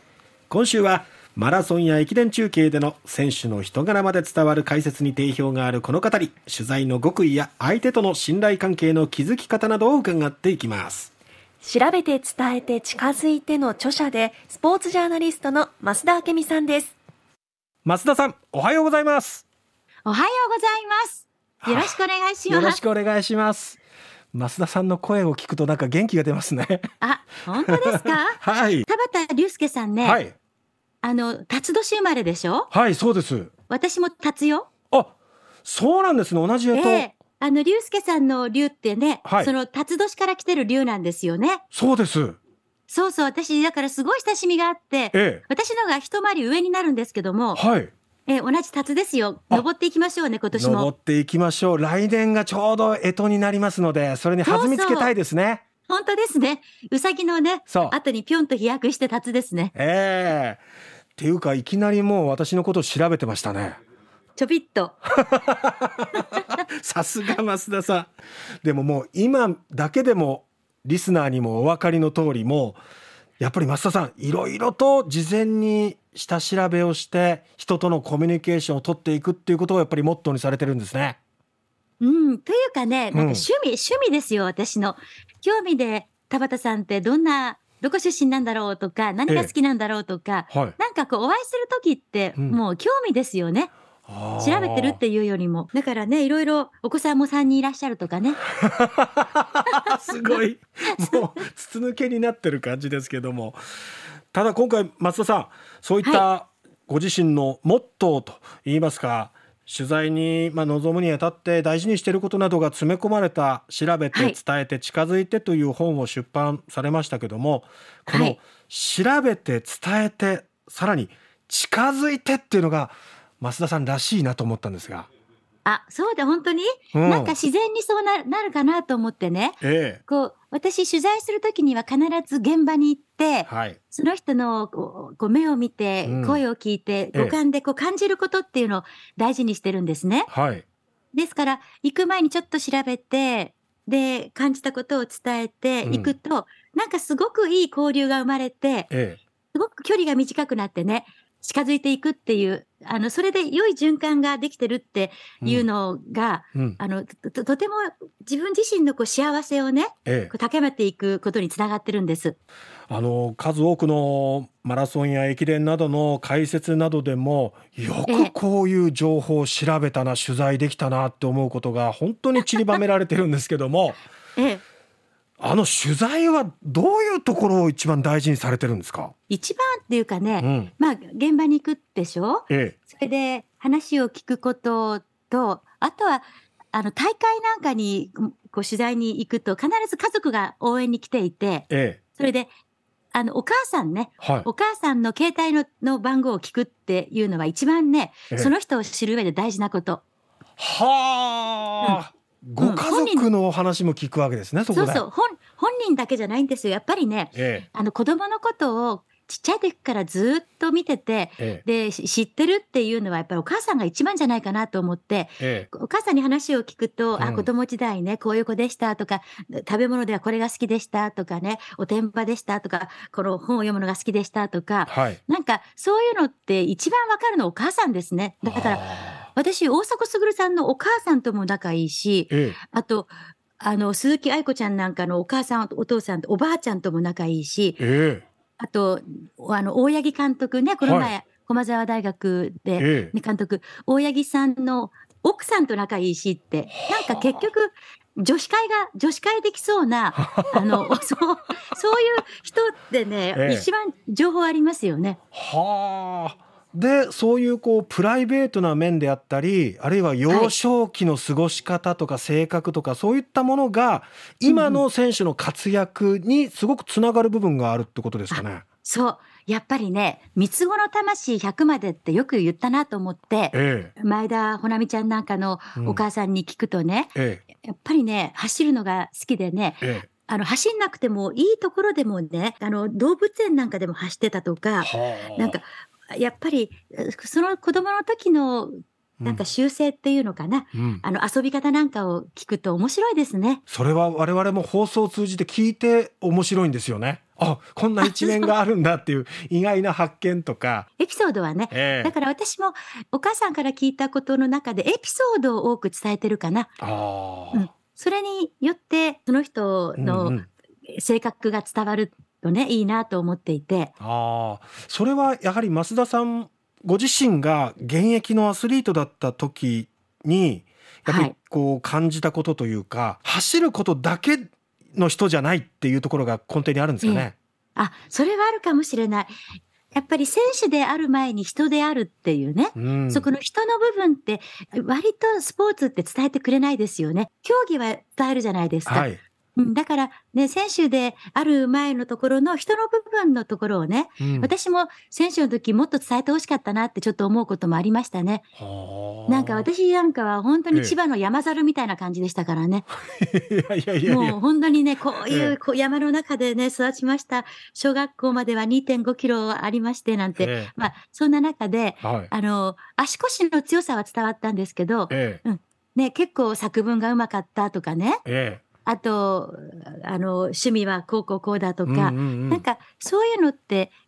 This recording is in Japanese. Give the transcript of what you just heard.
今週はマラソンや駅伝中継での選手の人柄まで伝わる解説に定評があるこの方に取材の極意や相手との信頼関係の築き方などを伺っていきます調べて伝えて近づいての著者でスポーツジャーナリストの増田明美さんです増田さんおはようございますおはようございます。よろしくお願いしよろましす。くお願いします増田さんの声を聞くとなんか元気が出ますね。あ、本当ですか はい田畑隆介さんね、はいあの辰年生まれでしょ。はいそうです私も辰よ。あそうなんですね同じええと、えあの隆介さんの龍ってね、はいその辰年から来てる龍なんですよね。そうですそうそう、私だからすごい親しみがあっえて、え私のが一回り上になるんですけども、はいええ同じ辰ですよ。あ登っていきましょうね今年登もっ。ていきましょう来年がちょうど干支になりますのでそれに弾みつけたいですね本当ですね。うさぎのね、そう後にぴょんと飛躍して辰ですね。ええっていうかいきなりもう私のことを調べてましたねちょびっ と。さすが増田さんでももう今だけでもリスナーにもお分かりの通りもうやっぱり増田さんいろいろと事前に下調べをして人とのコミュニケーションを取っていくっていうことをやっぱりモットーにされてるんですね。うん、というかね、なんかうん趣味、趣味ですよ、私の。興味で、田畑さんってどんな、どこ出身なんだろうとか、何が好きなんだろうとか、はい、なんかこう、お会いするときって、うんもう興味ですよね。調べてるっていうよりも。だからね、いろいろ、お子さんも3人いらっしゃるとかね。 すごいもう筒抜けになってる感じですけどもただ今回松田さんそういったご自身のモットーといいますか、取材にまあ臨むにあたって大事にしていることなどが詰め込まれた「調べてはい伝えて近づいて」という本を出版されましたけどもこはのい「調べて伝えて」さらに「近づいて」っていうのが増田さんらしいなと思ったんですが。あ、そうだ、本当に、うなんか自然にそうななるかなと思ってね。ええこう、私、取材するときには必ず現場に行って、はい、その人のこうこう目を見て、うん声を聞いて、ええ五感でこう感じることっていうのを大事にしてるんですね。はいですから、行く前にちょっと調べて、で、感じたことを伝えてうんいくと、なんかすごくいい交流が生まれて、ええすごく距離が短くなってね、近づいていくっていう、あの、それで良い循環ができてるっていうのが、うんあのと、ととても自分自身のこう幸せをね、ええこう高めていくことにつながってるんです。あの数多くのマラソンや駅伝などの解説などでもよえくえこういう情報を調べたな、取材できたなって思うことが本当に散りばめられてるんですけど もええ。あの取材はどういうところを一番大事にされてるんですか、一番っていうかね、うんまあ、現場に行くでしょえそれで話を聞くことと、あとは、あの、大会なんかに、こう、取材に行くと、必ず家族が応援に来ていてえ、えそれで、あの、お母さんね、えはいお母さんの携帯のの番号を聞くっていうのは一番ね、ええその人を知る上で大事なこと。はあ、んご家族のお話も聞くわけですね、そそこうでそう、本、本人だけじゃないんですよ。やっぱりね、えあの、子供のことをちっちゃい時からずっと見てて、ええで、し知ってるっていうのはやっぱりお母さんが一番じゃないかなと思って、ええお母さんに話を聞くうと、あん子供時代ねこういう子でしたとか食べ物ではこれが好きでしたとかねおてんばでしたとかこの本を読むのが好きでしたとかはいなんかそういうのって一番わかるのお母さんですねだからら私大迫傑さんのお母さんとも仲いいしえあとあの鈴木愛子ちゃんなんかのお母さんお父さんおばあちゃんとも仲いいしええあとあの大八木監督ねこの前、は駒澤大学でええね、監督大八木さんの奥さんと仲いいしってなんか結局女子会が女子会できそ うなあのそうそういう人ってね、ええ一番情報ありますよね。はあ。でそういうこうプライベートな面であったりあるいは幼少期の過ごし方とか性格とか、そういったものが今の選手の活躍にすごくつながる部分があるってことですかね。そうやっぱりね三つ子の魂100までってよく言ったなと思ってえ前田穂波ちゃんなんかのえうんお母さんに聞くとね、ええやっぱりね走るのが好きでねええあの走んなくてもいいところでもねあの動物園なんかでも走ってたとかはあなんかやっぱりえその子供の時のうんなんか修正っていうのかな、うんあの遊び方なんかを聞くと面白いですね。それは我々も放送を通じて聞いて面白いんですよね。あ、こんな一面があるんだっていう意外な発見とか。エピソードはね。ええだから私もお母さんから聞いたことの中でエピソードを多く伝えてるかな。あうんあ。それによってその人うんうのん性格が伝わるとね、いいなと思っていて。ああ、それはやはり増田さんご自身が現役のアスリートだった時に、やっぱはりいこう感じたことというか、走ることだけの人じゃないっていうところが根底にあるんですかね。あ、それはあるかもしれない。やっぱり選手である前に人であるっていうね。うん。そこの人の部分って割とスポーツって伝えてくれないですよね。競技は伝えるじゃないですか。はい。うんだからね、選手である前のところの人の部分のところをね、うん私も選手の時もっと伝えてほしかったなってちょっと思うこともありましたね。はあなんか私なんかは本当ええに千葉の山猿みたいな感じでしたからね。 いやい やいやいやもう本当にね、こうえいえうこう山の中でね、育ちました。小学校までは2.5キロありましてなんて。えまあ、そんな中で、えはい。あの、足腰の強さは伝わったんですけど、ええね、結構作文がうまかったとかね。えあと、あの、趣味はこうこうこうだとえ。か、うんうんうんなんかそういうのって、